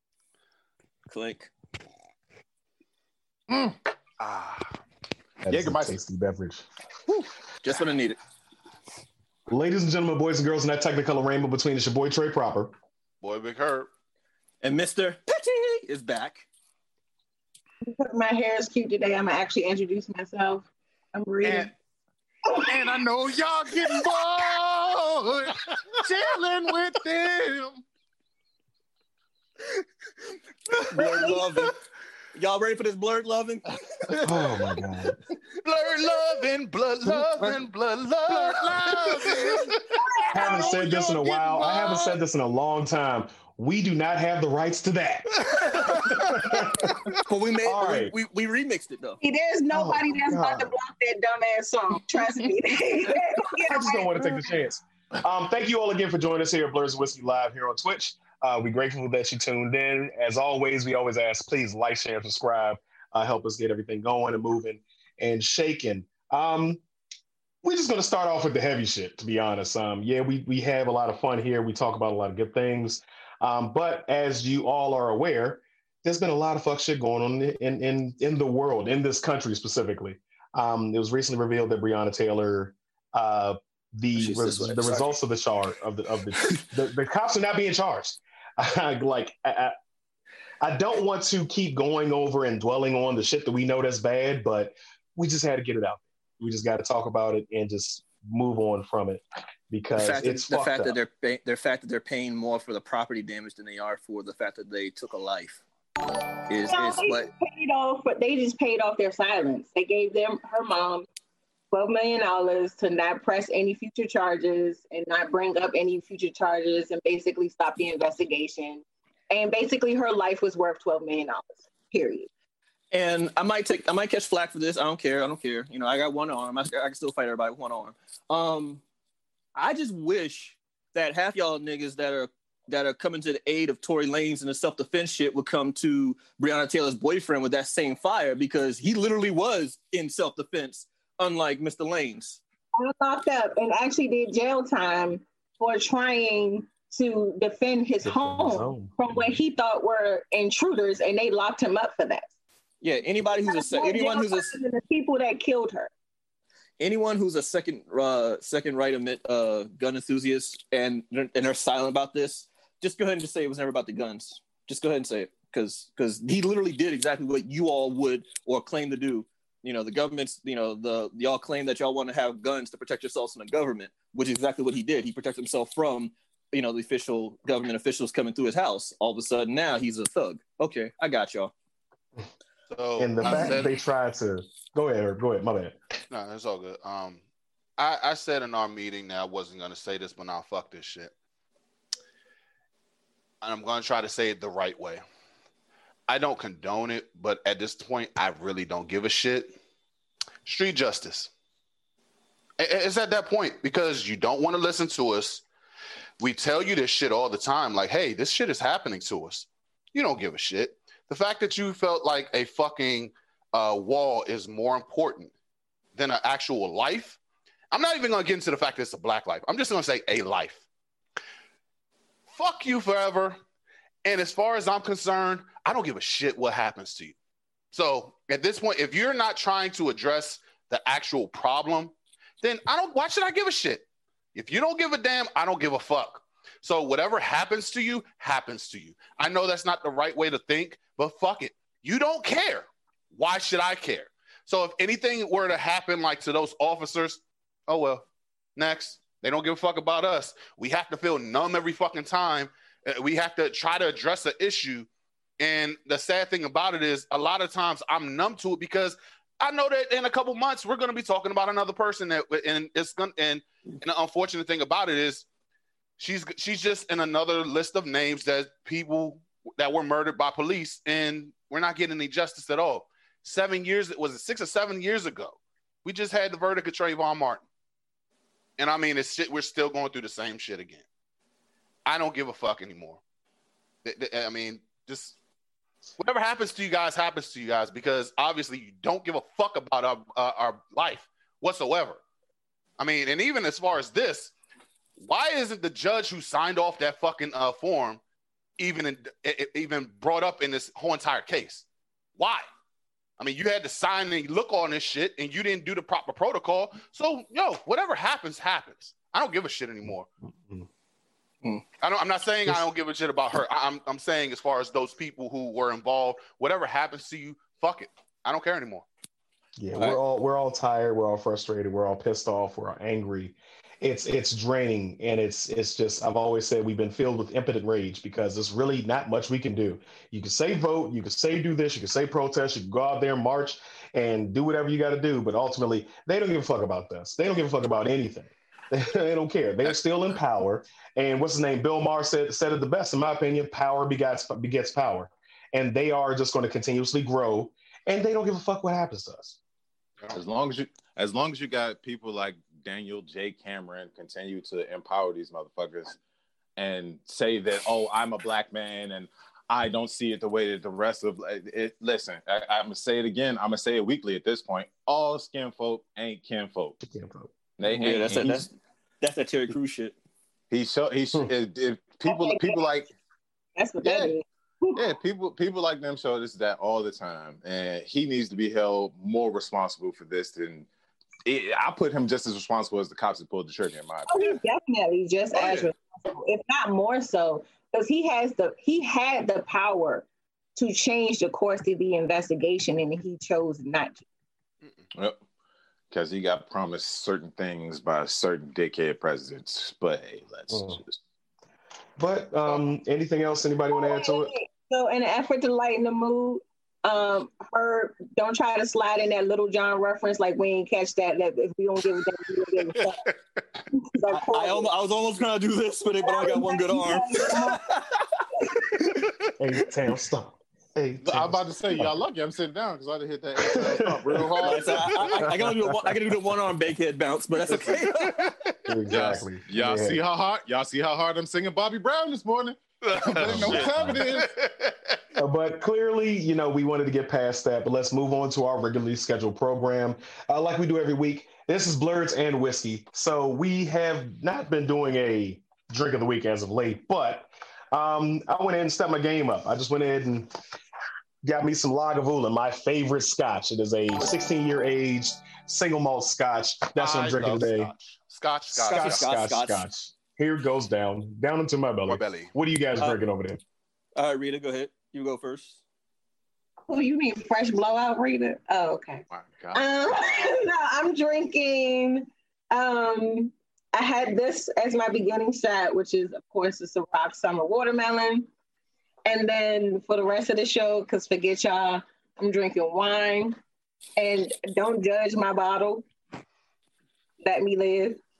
Clink. Mm. Ah. That is a tasty beverage. Whew. Just what I needed. Ladies and gentlemen, boys and girls, in that technicolor rainbow between it's your boy Trey Proper. Boy Big Herb. And Mr. Petty is back. My hair is cute today. I'm gonna actually introduce myself. I'm reading. And, and I know y'all getting bored chilling with them. Blerd loving. Y'all ready for this Blerd loving? Oh my god. Blerd loving, blood loving, blood loving. I haven't said this in a while. I haven't said this in a long time. We do not have the rights to that. but we made All right. we, we, we remixed it though. There's nobody Oh, that's about to block that dumbass song. Trust me. I just don't want to take the chance. Um, thank you all again for joining us here at Blerds Whiskey Live here on Twitch. Uh, we're grateful that you tuned in. As always, we always ask, please like, share, and subscribe. Uh, help us get everything going and moving and shaking. Um, we're just going to start off with the heavy shit, to be honest. Um, yeah, we, we have a lot of fun here. We talk about a lot of good things. Um, but as you all are aware, there's been a lot of fuck shit going on in, in, in the world, in this country specifically. Um, it was recently revealed that Breonna Taylor uh, the res- the Sorry. results of the charge of the of the, the the cops are not being charged. like I, I, I don't want to keep going over and dwelling on the shit that we know that's bad, but we just had to get it out. We just got to talk about it and just move on from it The because fact, that, it's the fucked fact that they're pay, the fact that they're paying more for the property damage than they are for the fact that they took a life is, No, is they what just paid off. They just paid off their silence. They gave them her mom twelve million dollars to not press any future charges and not bring up any future charges and basically stop the investigation. And basically, her life was worth twelve million dollars. Period. And I might take, I might catch flack for this. I don't care. I don't care. You know, I got one arm. I, I can still fight everybody with one arm. Um, I just wish that half y'all niggas that are that are coming to the aid of Tory Lanez and the self defense shit would come to Breonna Taylor's boyfriend with that same fire because he literally was in self defense, unlike Mr. Lanez. I was locked up and actually did jail time for trying to defend his Defend his home home. from what he thought were intruders, and they locked him up for that. Yeah, anybody who's a anyone who's a the people that killed her. anyone who's a second uh second right admit uh gun enthusiast and and they're silent about this just go ahead and just say it was never about the guns just go ahead and say it because because he literally did exactly what you all would or claim to do you know the government's you know the y'all claim that y'all want to have guns to protect yourselves from the government which is exactly what he did he protected himself from you know the official government officials coming through his house all of a sudden now he's a thug okay i got y'all So and the I fact that said, they tried to go ahead, Herb, go ahead, my bad. no, that's all good. Um, I, I said in our meeting that I wasn't gonna say this, but now fuck this shit. And I'm gonna try to say it the right way. I don't condone it, but at this point, I really don't give a shit. Street justice. It's at that point because you don't want to listen to us. We tell you this shit all the time, like, hey, this shit is happening to us. You don't give a shit. The fact that you felt like a fucking uh, wall is more important than an actual life. I'm not even going to get into the fact that it's a black life. I'm just going to say a life. Fuck you forever. And as far as I'm concerned, I don't give a shit what happens to you. So at this point, if you're not trying to address the actual problem, then I don't. Why should I give a shit? If you don't give a damn, I don't give a fuck. So whatever happens to you, happens to you. I know that's not the right way to think, but fuck it. You don't care. Why should I care? So if anything were to happen like to those officers, oh well, next. They don't give a fuck about us. We have to feel numb every fucking time. Uh, We have to try to address the issue. And the sad thing about it is a lot of times I'm numb to it because I know that in a couple months we're going to be talking about another person that and it's going and, and the unfortunate thing about it is she's she's just in another list of names that people that were murdered by police and we're not getting any justice at all. Seven years was it six or seven years ago? We just had the verdict of Trayvon Martin, and I mean it's shit. We're still going through the same shit again. I don't give a fuck anymore. I mean, just whatever happens to you guys happens to you guys because obviously you don't give a fuck about our uh, our life whatsoever. I mean, and even as far as this, why isn't the judge who signed off that fucking uh, form even in, even brought up in this whole entire case? Why? I mean, you had to sign and look on this shit, and you didn't do the proper protocol. So, yo, whatever happens, happens. I don't give a shit anymore. Mm-hmm. I don't, I'm not saying I don't give a shit about her. I, I'm, I'm saying as far as those people who were involved, whatever happens to you, fuck it. I don't care anymore. Yeah, we're all we're all tired. We're all frustrated. We're all pissed off. We're all angry. It's it's draining, and it's it's just. I've always said we've been filled with impotent rage because there's really not much we can do. You can say vote, you can say do this, you can say protest, you can go out there and march and do whatever you got to do, but ultimately they don't give a fuck about this. They don't give a fuck about anything. they don't care. They're still in power. And what's his name? Bill Maher said said it the best, in my opinion. Power begets begets power, and they are just going to continuously grow, and they don't give a fuck what happens to us. As long as you, as long as you got people like Daniel J. Cameron continue to empower these motherfuckers and say that, oh, I'm a black man and I don't see it the way that the rest of it. Listen, I, am gonna say it again. I'm gonna say it weekly at this point. All skin folk ain't kin folk. Kin folk. They, yeah, that's, a, that's that's that Terry Crews shit. He show he if, if people people like that's what yeah, that is. yeah, people people like them show this that all the time, and he needs to be held more responsible for this than. It, I put him just as responsible as the cops that pulled the trigger. In my oh, opinion, oh, definitely just oh, as yeah. responsible, if not more so, because he has the he had the power to change the course of the investigation, and he chose not to. Yep because he got promised certain things by certain dickhead presidents. But hey, let's mm. just. But um, anything else anybody want to add to it? So, in an effort to lighten the mood, um, her don't try to slide in that little John reference like we ain't catch that. That if we don't give a damn, we don't give a fuck. I, I, almost, I was almost gonna do this, but, it, but I got one good arm. hey, Tam, stop. Hey, I'm about to say, y'all lucky I'm sitting down because I didn't hit that real hard. so I, I, I, gotta do a, I gotta do the one arm bankhead bounce, but that's okay. exactly. Y'all, y'all yeah. see how hard y'all see how hard I'm singing Bobby Brown this morning. uh, but clearly, you know, we wanted to get past that. But let's move on to our regularly scheduled program, uh, like we do every week. This is Blerds and Whiskey. So we have not been doing a drink of the week as of late, but um, I went in and stepped my game up. I just went in and got me some Lagavulin, my favorite scotch. It is a 16 year aged single malt scotch. That's what I'm drinking today. Scotch, scotch, scotch, scotch, scotch, scotch. Here goes down, down into my belly. My belly. What are you guys uh, drinking over there? All right, Rita, go ahead. You go first. Oh, you mean fresh blowout, Rita? Oh, okay. Oh um, no, I'm drinking. Um, I had this as my beginning shot, which is, of course, it's a rock summer watermelon. And then for the rest of the show, because forget y'all, I'm drinking wine. And don't judge my bottle. Let me live.